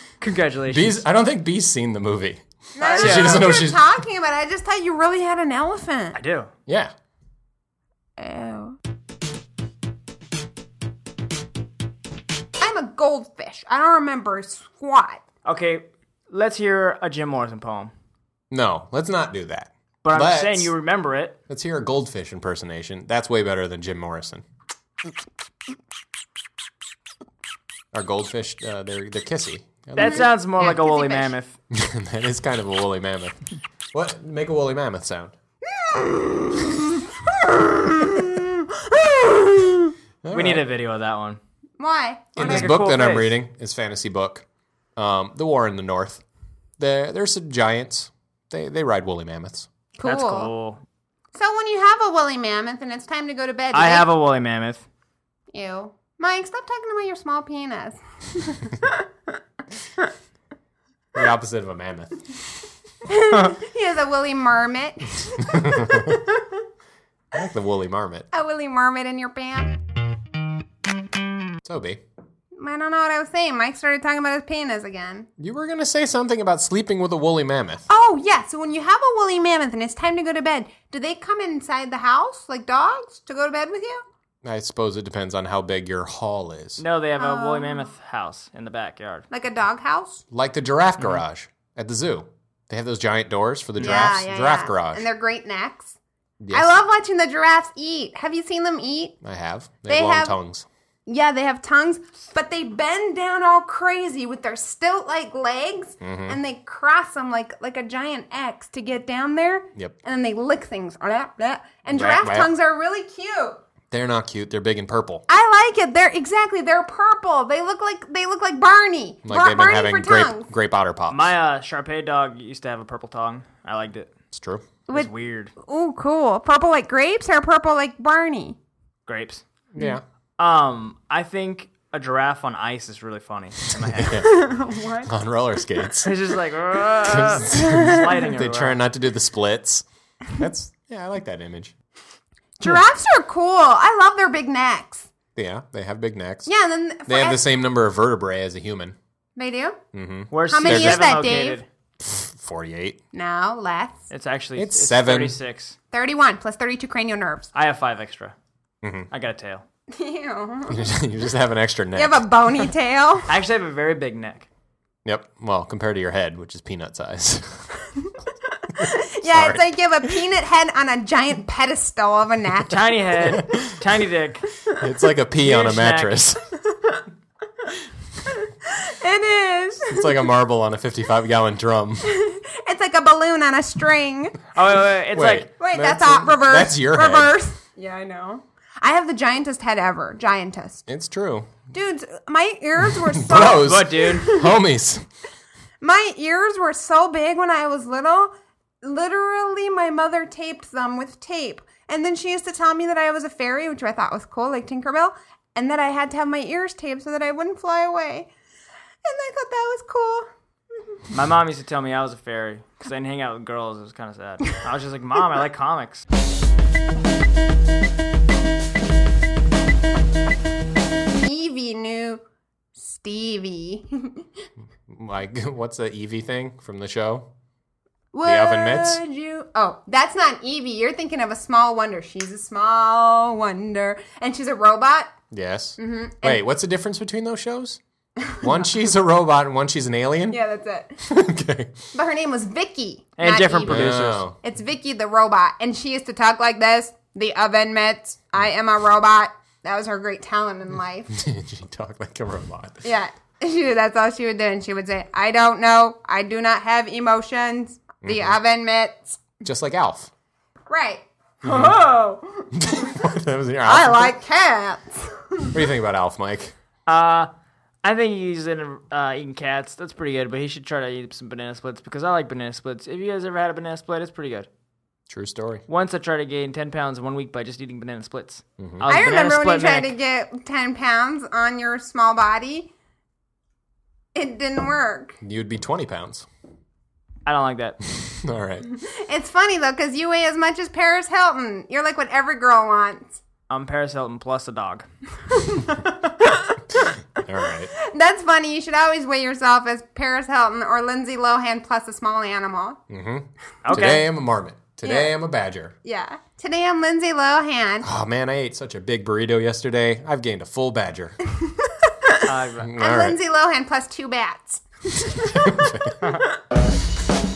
Congratulations. Bees, I don't think Bee's seen the movie. No, I don't she doesn't know what you're she's- talking about. I just thought you really had an elephant. I do. Yeah. Ew. I'm a goldfish. I don't remember squat. Okay, let's hear a Jim Morrison poem. No, let's not do that. But I'm Let's- saying you remember it. Let's hear a goldfish impersonation. That's way better than Jim Morrison. Our goldfish, uh, they're, they're kissy. That sounds more like Mm-hmm. a kissy woolly fish. mammoth. that is kind of a woolly mammoth. What? Make a woolly mammoth sound. We need a video of that one. Why? in Make this a book cool that I'm face. reading, this fantasy book, um, The War in the North. There, there's some giants. They they ride woolly mammoths. Cool. That's cool. So when you have a woolly mammoth and it's time to go to bed, I have a woolly mammoth. you. Mike, stop talking about your small penis. The opposite of a mammoth. He has a woolly marmot. I like the woolly marmot. a woolly marmot in your pants. Toby, I don't know what I was saying. Mike started talking about his penis again. you were gonna say something about sleeping with a woolly mammoth. Oh yeah. So when you have a woolly mammoth and it's time to go to bed, do they come inside the house like dogs to go to bed with you? I suppose it depends on how big your hall is. No, they have a woolly mammoth house in the backyard. Like a dog house? Like the giraffe garage at the zoo. They have those giant doors for the giraffes. giraffe garage. And their great necks. Yes, I love watching the giraffes eat. Have you seen them eat? I have. They, They have long have- tongues. Yeah, they have tongues, but they bend down all crazy with their stilt-like legs, Mm-hmm. and they cross them like like a giant X to get down there. Yep. And then they lick things. Blah, blah. And Blah, giraffe blah. tongues are really cute. They're not cute. They're big and purple. I like it. They're exactly. They're purple. They look like they look like Barney. Like they've Bar- been Barney having for grape, tongues. grape otter pops. My uh, Shar Pei dog used to have a purple tongue. I liked it. it's true. It was weird. Ooh, cool. Purple like grapes or purple like Barney? Grapes. Yeah. Um, I think a giraffe on ice is really funny in my head. On roller skates. it's just like "Rah," sliding They everywhere. try not to do the splits. That's yeah, I like that image. Giraffes are cool. I love their big necks. Yeah, they have big necks. Yeah, and then for They have the ev- same number of vertebrae as a human. They do? Where's How many seven is that, located? Dave? Forty-eight. No, less. It's actually It's it's, seven. Thirty-six. 31 plus 32 cranial nerves. I have five extra. Mm-hmm. I got a tail. Ew. you just have an extra neck. You have a bony tail. I actually have a very big neck. yep. Well, compared to your head, which is peanut size. Yeah, Sorry. it's like you have a peanut head on a giant pedestal of a neck. Tiny head, tiny dick. it's like a pea on a Huge neck. mattress. it is. it's like a marble on a fifty-five gallon drum. It's like a balloon on a string. Oh, wait, wait, wait, it's Wait. like Wait, That's that's, a- not reverse. that's your head. reverse. Yeah, I know. I have the giantest head ever. Giantest. It's true. Dudes, my ears were so Bros, what, dude? homies. my ears were so big when I was little. Literally, my mother taped them with tape. And then she used to tell me that I was a fairy, which I thought was cool, like Tinkerbell, and that I had to have my ears taped so that I wouldn't fly away. And I thought that was cool. My mom used to tell me I was a fairy because I didn't hang out with girls. It was kind of sad. I was just like, Mom, I like comics. Evie knew Stevie. Like, what's the Evie thing from the show? Would oven mitts? You... Oh, that's not Evie. You're thinking of a small wonder. She's a small wonder. And she's a robot. Yes. Mm-hmm. Wait, what's the difference between those shows? One she's a robot and one she's an alien. Yeah, that's it. okay. But her name was Vicky. And not different Evie. producers. Oh. It's Vicky the robot, and she used to talk like this. The oven mitts. I am a robot. That was her great talent in life. she talked like a robot. Yeah, she, that's all she would do, and she would say, "I don't know. I do not have emotions." The oven mitts. Just like Alf. Right. Oh, that was your I Alf. like cats. What do you think about Alf, Mike? Uh, I think he's in uh, eating cats. That's pretty good, but he should try to eat some banana splits because I like banana splits. If you guys ever had a banana split, it's pretty good. True story. Once I tried to gain 10 pounds in one week by just eating banana splits. Mm-hmm. I, was I a banana remember when you split tried maniac. to get ten pounds on your small body. It didn't work. You'd be 20 pounds. I don't like that. All right. It's funny though, because you weigh as much as Paris Hilton. You're like what every girl wants. I'm Paris Hilton plus a dog. All right. That's funny. You should always weigh yourself as Paris Hilton or Lindsay Lohan plus a small animal. Okay. Today I'm a marmot. Today Yeah. I'm a badger. Yeah. Today I'm Lindsay Lohan. Oh, man, I ate such a big burrito yesterday. I've gained a full badger. Mm, Uh, All I'm right. Lindsay Lohan plus two bats.